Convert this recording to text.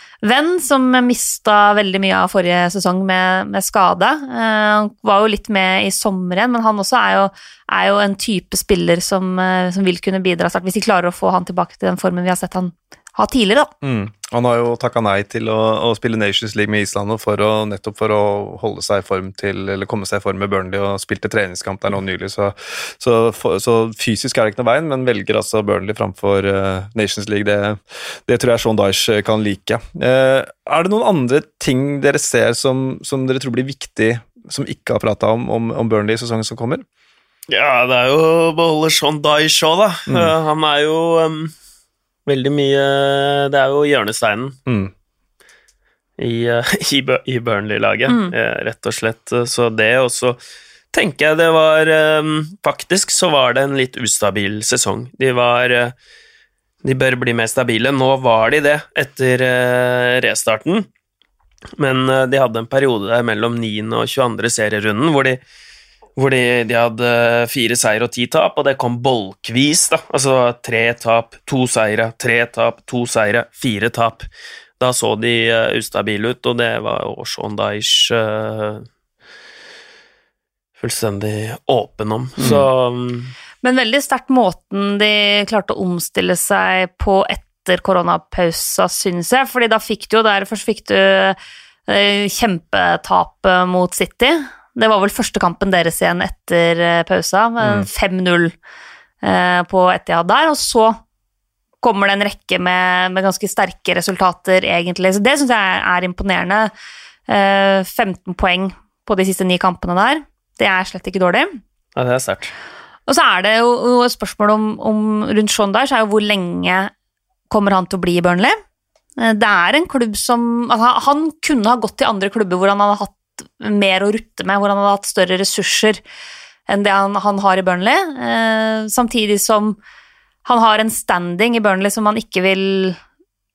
venn som mista veldig mye av forrige sesong med, med skade. Eh, han var jo litt med i sommer igjen, men han også er jo, er jo en type spiller som, eh, som vil kunne bidra sterkt, hvis de klarer å få han tilbake til den formen vi har sett han ha tidligere. da. Mm. Han har jo takka nei til å, å spille Nations League med Island og for å, nettopp for å holde seg i form til, eller komme seg i form med Burnley og spilte treningskamp der nå nylig. Så, så, for- så fysisk er det ikke noe veien, men velger altså Burnley framfor uh, Nations League. Det, det tror jeg Sean Dyche kan like. Uh, er det noen andre ting dere ser som, som dere tror blir viktig, som ikke har prata om, om, om Burnley i sesongen som kommer? Ja, det er jo å beholde Sean Dyche òg, da. Mm. Uh, han er jo em, veldig mye Det er jo hjørnesteinen Mm. i, eh, i, i Burnley-laget, Mm. eh, rett og slett. Så det også tenker jeg det var Faktisk så var det en litt ustabil sesong. De var eh, De bør bli mer stabile. Nå var de det etter eh, restarten, men eh, de hadde en periode der mellom 9. og 22. serierunden hvor de hvor de, de hadde fire seier og ti tap, og det kom bolkvis. da, Altså tre tap, to seire, tre tap, to seire, fire tap. Da så de uh, ustabile ut, og det var Sean Dyche eh, fullstendig åpen om. Så um, Men veldig sterkt måten de klarte å omstille seg på etter koronapausa, syns jeg. Fordi da fikk du jo der Først fikk du uh, kjempetapet mot City. Det var vel første kampen deres igjen etter eh, pausa. Mm. 5-0 eh, på Etihad der. Og så kommer det en rekke med, med ganske sterke resultater, egentlig. Så det syns jeg er imponerende. Eh, 15 poeng på de siste ni kampene der. Det er slett ikke dårlig. ja, det er sterkt. Og så er det jo et spørsmål om, om rundt Sean så er jo hvor lenge kommer han til å bli i Burnley. Eh, Det er en klubb som altså, han- Han kunne ha gått til andre klubber hvor han hadde hatt mer å rutte med, hvor han hadde hatt større ressurser enn det han, han har i Burnley. Eh, samtidig som han har en standing i Burnley som han ikke vil